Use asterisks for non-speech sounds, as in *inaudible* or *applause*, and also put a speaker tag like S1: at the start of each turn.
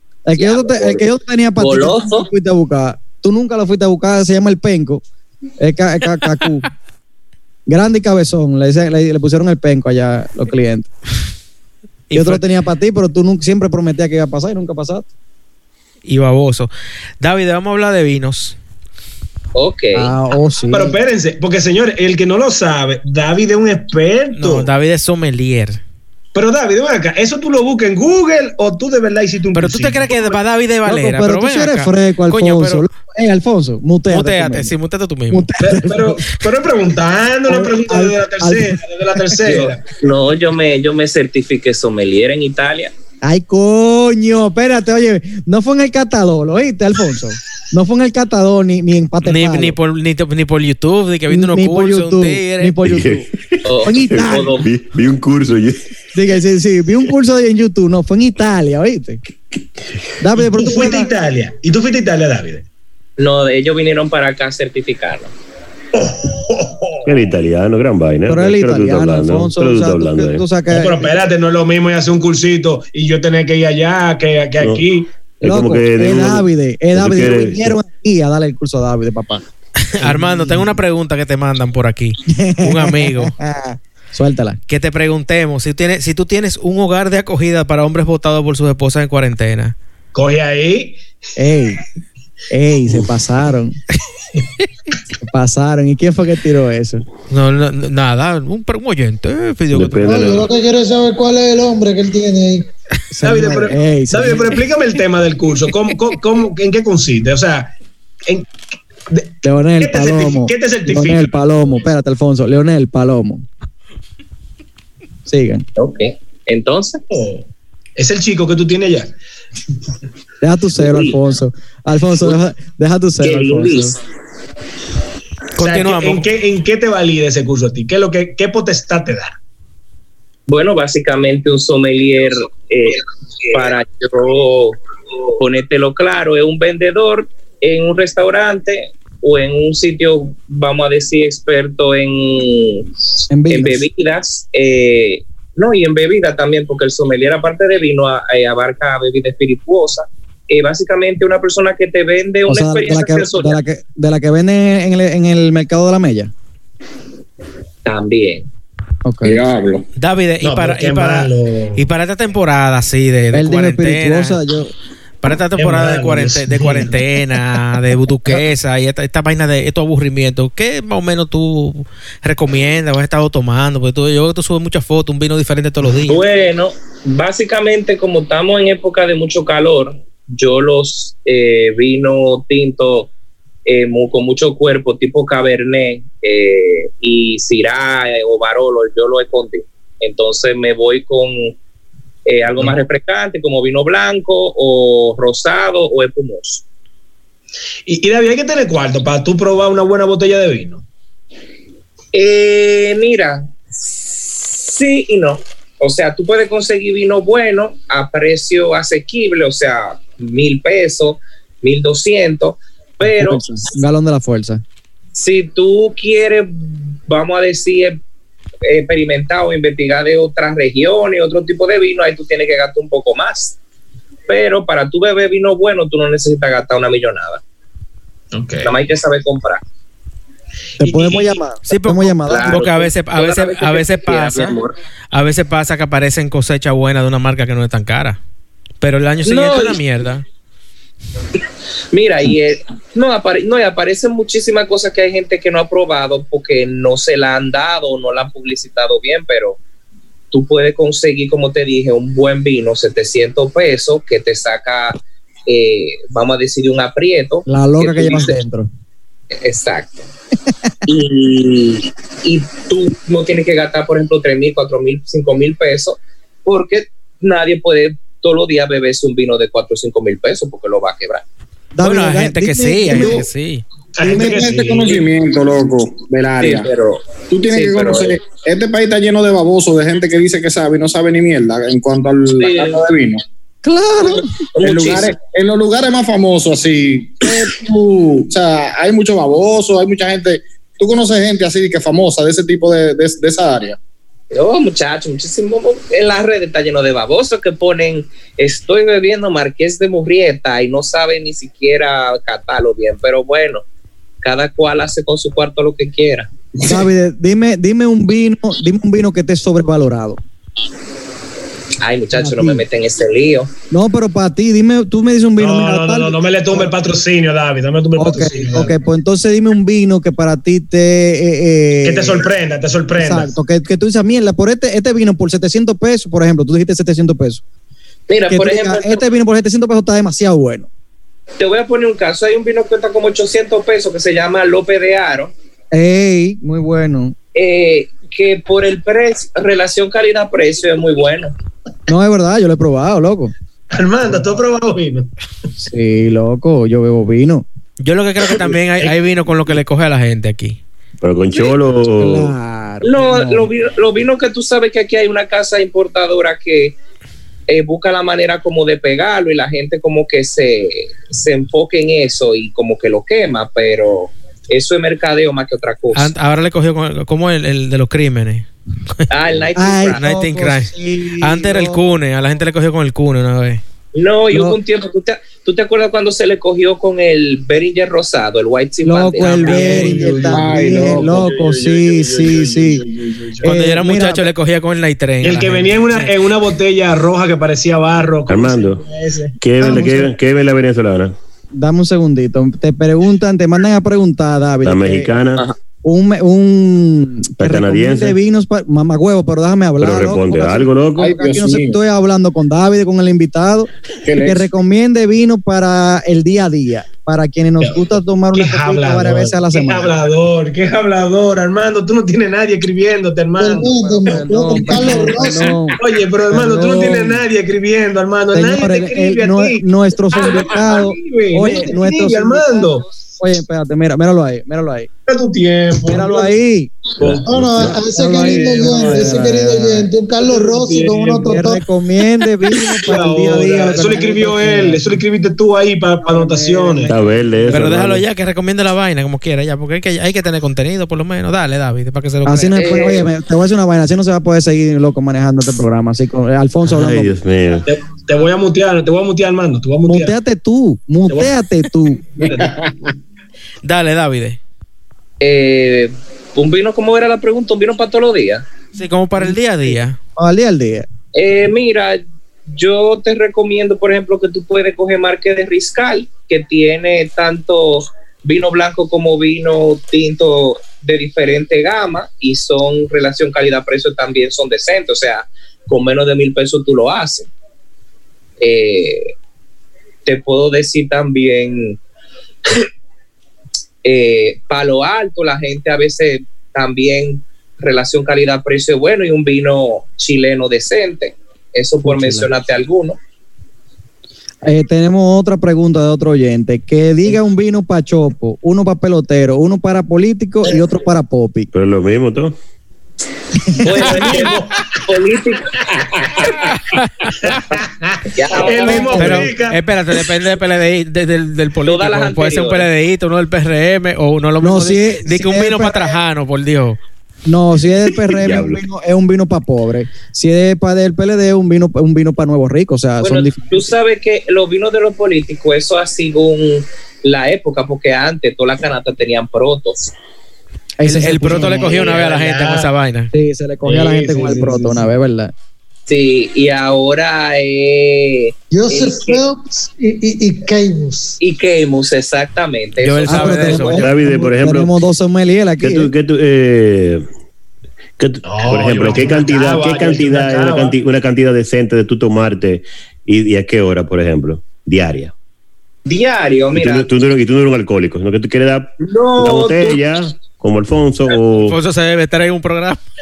S1: El que, yo, te- el que yo tenía para ti, tú
S2: Goloso.
S1: nunca lo fuiste a buscar. Tú nunca lo fuiste a buscar, se llama el penco. Es ca- es ca- cacú. Grande y cabezón, le, dicen- le- le pusieron el penco allá los clientes.
S3: Y
S1: yo te
S3: fue-
S1: lo tenía para ti, pero tú nunca, siempre prometías que iba a pasar y nunca pasaste.
S3: Y baboso. David, vamos a hablar de vinos.
S2: Ok.
S1: Ah, oh, sí.
S4: Pero espérense, porque señores, el que no lo sabe, David es un experto.
S3: No, David es sommelier.
S4: Pero David, ven acá, ¿eso tú lo buscas en Google o tú de verdad hiciste un
S3: Pero tú te crees que va David de
S1: Loco,
S3: Valera.
S1: pero, tú
S3: ven
S1: sí eres
S3: acá.
S1: fresco,
S3: Coño,
S1: Alfonso.
S3: pero-
S1: Eh, Alfonso, muteate.
S3: Muteate,
S1: también.
S3: sí, muteate tú mismo.
S1: Muteate.
S4: Pero, pero, pero es preguntando, una
S1: Al-
S4: pregunta
S1: al-
S4: desde la tercera,
S1: al-
S4: desde la tercera.
S2: No, yo me, yo me certifiqué sommelier en Italia.
S1: Ay, coño, espérate, oye, no fue en el catador, ¿lo oíste, Alfonso? No fue en el catador ni, ni en Pate
S3: Ni,
S1: Palo.
S3: ni, por, ni, te- ni por YouTube, de que viste unos
S1: Ni por
S3: cursos, un
S1: YouTube,
S3: tigre. *laughs*
S1: ni por YouTube.
S2: O-
S1: Fue en Italia.
S2: o do-
S5: *laughs* Vi, vi un curso. *laughs* y-
S1: Dije, sí, sí, vi un curso de en YouTube, no, fue en Italia, ¿oíste? Dame, Ah, pero
S4: Tú
S1: tú
S4: fuiste a
S1: cuentas-
S4: Italia. Y tú fuiste a Italia, David.
S2: no, ellos vinieron para acá a certificarlo.
S5: El italiano, gran vaina.
S1: Pero el
S5: ¿Qué es lo que tú estás
S1: italiano,
S5: hablando?
S1: Alfonso.
S5: ¿Qué es lo que
S1: o
S5: tú estás
S1: sea, tú-
S5: hablando ahí?
S1: tú sacas-
S4: No, pero espérate, no es lo mismo y hacer un cursito y yo tener que ir allá, que, que
S5: No.
S4: aquí.
S5: Es
S1: Loco,
S5: como que de
S1: es
S5: uno-
S1: Dávide, es
S5: tú
S1: Dávide,
S5: quieres-
S1: vinieron aquí a darle el curso a Dávide, papá.
S3: Armando, tengo una pregunta que te mandan por aquí. Un amigo.
S1: Suéltala.
S3: Que te preguntemos si, tienes, si tú tienes un hogar de acogida para hombres votados por sus esposas en cuarentena.
S4: Coge ahí.
S1: Ey, ey, se pasaron. se pasaron. ¿Y quién fue que tiró eso?
S3: No, no, no, nada, un, un oyente. eh, pidió que-
S5: Depende
S6: No,
S5: de
S6: yo
S5: la-
S6: lo que quiero es saber cuál es el hombre que él tiene ahí.
S4: David, pero,
S1: Ey, se-
S4: David, pero explícame el tema del curso. ¿Cómo, cómo- cómo- en qué consiste? O sea, en- de-
S1: Leonel
S4: ¿Qué te
S1: Palomo.
S4: certifi- qué te certifica?
S1: Leonel Palomo. Espérate, Alfonso. Leonel Palomo. Sigan.
S2: Ok. Entonces,
S4: oh, es el chico que tú tienes allá.
S1: Deja tu cero,
S2: Sí.
S1: Alfonso. Alfonso, deja, deja tu cero,
S2: Kevin Luis.
S1: Alfonso.
S4: O sea,
S3: Continuamos.
S4: ¿en, qué, ¿En qué te valida ese curso a ti? ¿Qué, es lo que, qué potestad te da?
S2: Bueno, básicamente un sommelier, eh, para yo ponértelo claro, es un vendedor en un restaurante o en un sitio, vamos a decir, experto en,
S1: En
S2: en
S1: bebidas.
S2: bebidas. eh, no, y en bebida también, porque el sommelier, aparte de vino, a- eh, abarca bebida espirituosa. Eh, básicamente una persona que te vende una
S1: O sea, de
S2: experiencia
S1: la, que, de,
S2: sensorial
S1: la que, de la que venden en el, en el mercado de la mella.
S2: también.
S1: Ok.
S7: Diablo.
S3: David, y,
S4: No,
S3: para,
S4: pero qué
S3: y, para,
S4: malo.
S3: y para esta temporada así de, de
S1: Él dijo
S3: cuarentena,
S1: espirituosa, yo.
S3: para esta temporada de,
S4: malo,
S3: cuarente-
S4: Dios
S3: de
S4: mío.
S3: cuarentena, de butuquesa y esta, esta vaina de estos aburrimientos, ¿qué más o menos tú recomiendas o has estado tomando? Porque tú, yo veo que tú subes muchas fotos, un vino diferente todos los días.
S2: Bueno, básicamente como estamos en época de mucho calor, yo los eh, vino tinto eh, mu- con mucho cuerpo, tipo Cabernet eh, y Syrah eh, o Barolo, yo lo escondí. Entonces me voy con eh, algo más refrescante, como vino blanco o rosado o espumoso.
S4: Y, y David, hay que tener cuarto para tú probar una buena botella de vino.
S2: Eh, mira, sí y no. O sea, tú puedes conseguir vino bueno a precio asequible, o sea, mil pesos, mil doscientos, pero
S1: Un galón de la fuerza.
S2: si tú quieres, vamos a decir, eh, experimentar o investigar de otras regiones, otro tipo de vino, ahí tú tienes que gastar un poco más. Pero para tu beber vino bueno, tú no necesitas gastar una millonada. Nada más hay que saber comprar.
S1: Te
S4: Y-
S1: podemos
S4: y-
S1: llamar.
S3: Sí,
S1: te podemos
S3: porque-
S1: llamar.
S3: claro. Porque a veces- a
S2: Todas
S3: veces-
S2: las
S3: a
S2: que
S3: veces
S2: tú quieras,
S3: pasa.
S2: mi amor.
S3: A veces pasa que aparecen cosechas buenas de una marca que no es tan cara. Pero el año
S2: No,
S3: siguiente es
S2: y-
S3: una mierda.
S2: Mira, y eh, no, apare- no, y aparecen muchísimas cosas que hay gente que no ha probado porque no se la han dado, no la han publicitado bien, pero tú puedes conseguir, como te dije, un buen vino, 700 pesos, que te saca, eh, vamos a decir, un aprieto.
S1: La loca
S2: que
S1: que
S2: tú
S1: llevas
S2: dices.
S1: dentro.
S2: Exacto. y, y tú no tienes que gastar, por ejemplo, 3 mil, 4 mil, 5 mil pesos, porque nadie puede todos los días beberse un vino de 4 o 5 mil pesos porque lo va a quebrar.
S3: bueno, hay
S1: da-
S3: gente que
S1: dime-
S3: sí, hay
S1: dime-
S3: gente que sí.
S4: Hay gente
S7: Dime
S4: que
S7: con este
S4: sí.
S7: conocimiento, loco, del
S2: Sí,
S7: área.
S2: pero...
S7: Tú tienes
S2: sí,
S7: que
S2: pero-
S7: conocer. Este país está lleno de babosos, de gente que dice que sabe y no sabe ni mierda en cuanto al la
S2: Sí.
S7: carta de vino.
S1: Claro.
S7: En,
S2: Muchísimo.
S7: lugares, en los lugares más famosos, así. que tú- o sea, hay muchos babosos, hay mucha gente. Tú conoces gente así que famosa de ese tipo de, de, de esa área.
S2: Oh, muchachos, muchísimo. En las redes está lleno de babosos que ponen estoy bebiendo Marqués de Murrieta y no sabe ni siquiera catarlo bien. Pero bueno, cada cual hace con su cuarto lo que quiera.
S1: David, dime, dime un vino, dime un vino que esté sobrevalorado.
S2: Ay, muchachos, no me meten en ese lío.
S1: No, pero para ti, dime, tú me dices un
S4: No,
S1: vino. mira,
S4: no, no,
S1: tal-
S4: no, no me le tumbe el patrocinio, David. No me tumbe el
S1: Ok,
S4: patrocinio.
S1: ok,
S4: David.
S1: pues entonces dime un vino que para ti te. eh, eh,
S4: Que te sorprenda, te sorprenda.
S1: Exacto, que, que tú dices, mierda, por este, este vino por 700 pesos, por ejemplo, tú dijiste 700 pesos.
S2: Mira,
S1: Que
S2: por
S1: tú
S2: ejemplo,
S1: digas, este vino por 700 pesos está demasiado bueno.
S2: te voy a poner un caso. Hay un vino que cuesta como 800 pesos que se llama López de Aro.
S1: Ey, muy bueno.
S2: eh, que por el precio, relación calidad-precio es muy bueno.
S1: No, es verdad, yo lo he probado, loco.
S4: Armando, ¿tú has probado vino?
S1: Sí, loco, yo bebo vino.
S3: Yo lo que creo que también hay, hay vino con lo que le coge a la gente aquí.
S5: Pero con Cholo.
S3: Oh.
S1: Claro.
S2: No,
S1: no.
S2: lo, vi- lo vino que tú sabes que aquí hay una casa importadora que eh, busca la manera como de pegarlo y la gente como que se, se enfoque en eso y como que lo quema, pero Eso es mercadeo más que otra cosa.
S3: An- Ahora le cogió con- como el, el de los crímenes.
S2: ah, el Night to
S1: Ay,
S2: Cry.
S3: Nighting
S1: loco,
S3: Cry.
S1: sí,
S3: Antes era el
S1: no.
S3: cune, a la gente le cogió con el cune una vez.
S2: No, y
S1: Lo-
S2: hubo un tiempo. ¿tú te, ¿Tú te acuerdas cuando se le cogió con el Beringer rosado, el White Sin
S1: Loco,
S2: Bandera?
S1: el
S2: Ah,
S1: Beringer
S7: Ay,
S1: también, loco, sí, sí, sí.
S3: Cuando
S1: Eh,
S3: yo era
S1: mira,
S3: muchacho le cogía con el night train. a
S4: El
S3: la
S4: que
S3: gente.
S4: venía en una, en una botella roja que parecía barro. ¿cómo
S5: Armando.
S4: se llama ese?
S5: ¿Qué
S6: Ah,
S5: ve-
S6: un
S5: qué- qué ve la venezolana?
S1: Dame un segundito. Te preguntan, te mandan a preguntar, David.
S5: La
S1: que
S5: mexicana.
S2: Ajá.
S1: Un, un
S5: La canadiense.
S1: De vinos, pa- mamá huevo, pero déjame hablar.
S5: Pero
S1: loco,
S5: responde
S1: porque
S5: algo, loco.
S7: Ay,
S1: Aquí
S7: Dios
S1: no sé si
S7: mío.
S1: estoy hablando con David, con el invitado,
S7: Qué
S1: que
S7: leche.
S1: recomiende vino para el día a día, para quienes nos gusta tomar
S4: Qué
S1: una copita varias
S4: hablador,
S1: veces a la
S4: qué
S1: semana.
S4: hablador, qué hablador, Armando, tú no tienes nadie escribiéndote, hermano.
S6: Perdón,
S1: Perdón,
S6: perdón, Carlos
S1: perdón,
S6: Rosa.
S1: perdón.
S4: Oye, pero hermano, tú
S1: Perdón.
S4: no tienes nadie escribiendo, hermano, nadie te
S1: Señores, el-
S4: escribe a
S1: no-
S4: ti.
S1: nuestros
S4: Ah,
S1: invitados,
S4: escribe, nadie
S1: oye,
S4: te
S1: nuestros
S4: escribe, Armando,
S1: invitados- oye, espérate, mira, míralo ahí, míralo ahí,
S4: da tu tiempo.
S1: míralo ahí,
S6: No, no, a ese
S1: Déjalo ahí,
S6: querido
S1: déjalo ahí,
S6: oyente, ese
S1: déjalo
S6: querido
S4: ahí.
S6: oyente, un Carlos Rossi con unos
S1: que
S6: tototes.
S4: *laughs*
S1: recomiende vino para el día a día.
S4: Ahora,
S1: lo que
S4: eso lo
S1: nos
S4: escribió
S1: gusta
S4: él,
S1: comer.
S4: eso lo escribiste tú ahí para anotaciones.
S5: Está verde eso,
S3: Pero déjalo
S5: hermano.
S3: ya, que recomiende la vaina como quiera, ya, porque hay que, hay que tener contenido por lo menos. Dale, David, para que se lo
S1: Así
S3: crea.
S1: no se puede-
S2: Eh.
S1: oye, me- te voy a decir una vaina, así no se va a poder seguir loco manejando este programa, así con Alfonso hablando.
S5: Ay, Dios mío.
S4: Te, te voy a mutear, te voy a mutear, Armando, te voy a mutear.
S1: Muteate tú, muteate tú.
S3: Dale, David.
S2: Eh, un vino, ¿cómo era la pregunta? Un vino para todos los días.
S3: Sí, como para el día a día.
S1: Al día al día.
S2: Eh, mira, yo te recomiendo, por ejemplo, que tú puedes coger marca de Riscal, que tiene tanto vino blanco como vino tinto de diferente gama y son relación calidad-precio también son decentes, o sea, con menos de mil pesos tú lo haces. Eh, te puedo decir también, eh, palo alto, la gente a veces también relación calidad-precio es bueno y un vino chileno decente. Eso por mencionarte alguno.
S1: Eh, tenemos otra pregunta de otro oyente. Que diga un vino para chopo, uno para pelotero, uno para político y otro para popi.
S5: Pero es lo mismo, todo.
S2: Oye,
S4: *laughs*
S2: político. Ya,
S4: El mismo
S3: Pero
S4: Rica.
S3: espérate, depende del PLDI, de- del, del político.
S2: Todas las
S3: Puede ser un
S2: anteriores.
S3: PLDista, uno del PRM o uno
S1: No,
S3: lo mismo
S1: si
S3: de-
S1: es-
S3: de
S1: si
S3: que un
S1: es
S3: vino
S1: PRM.
S3: para Trajano, por Dios.
S1: No, si es del PRM es un
S5: Diablo.
S1: vino, es un vino para pobre. Si es para del PLD un vino un vino para nuevos ricos. O sea, son
S2: Bueno,
S1: diferentes.
S2: tú sabes que los vinos de los políticos, eso ha sido un- la época, porque antes todas las canastas tenían protos.
S3: El,
S1: Ese se
S3: el
S1: puso
S3: proto le
S1: mal.
S3: cogió una vez a la
S4: ya.
S3: gente con esa vaina.
S1: Sí, se le cogió a la
S4: Sí,
S1: gente
S4: sí,
S1: con el
S4: sí,
S1: proto
S4: sí,
S1: una
S4: sí.
S1: vez, ¿verdad?
S2: Sí, y ahora eh,
S6: Joseph
S2: Sí.
S6: Phelps y, y, y Camus.
S2: y Kemus, exactamente.
S3: Yo
S2: Eso.
S3: él sabe
S1: Ah, pero
S3: de eso.
S1: tenemos-
S3: yo.
S5: David, por ejemplo,
S1: Tenemos dos sommeliers aquí.
S5: ¿Qué tú,
S1: eh.
S5: qué tú, eh, qué tú-
S4: No,
S5: por
S4: yo
S5: ejemplo,
S4: no
S5: ¿qué
S4: me
S5: cantidad,
S4: acaba,
S5: qué
S4: yo
S5: cantidad
S4: no
S5: es
S4: me
S5: una,
S4: acaba.
S5: canti- una cantidad decente de tú tomarte y, y a qué hora, por ejemplo? Diaria. Y
S2: Diario,
S5: tú,
S2: mira.
S5: no- tú no- y tú no eres un alcohólico, sino que tú quieres dar
S2: No,
S5: una
S2: tú-
S5: botella, como Alfonso, o
S3: Alfonso se debe estar en un programa.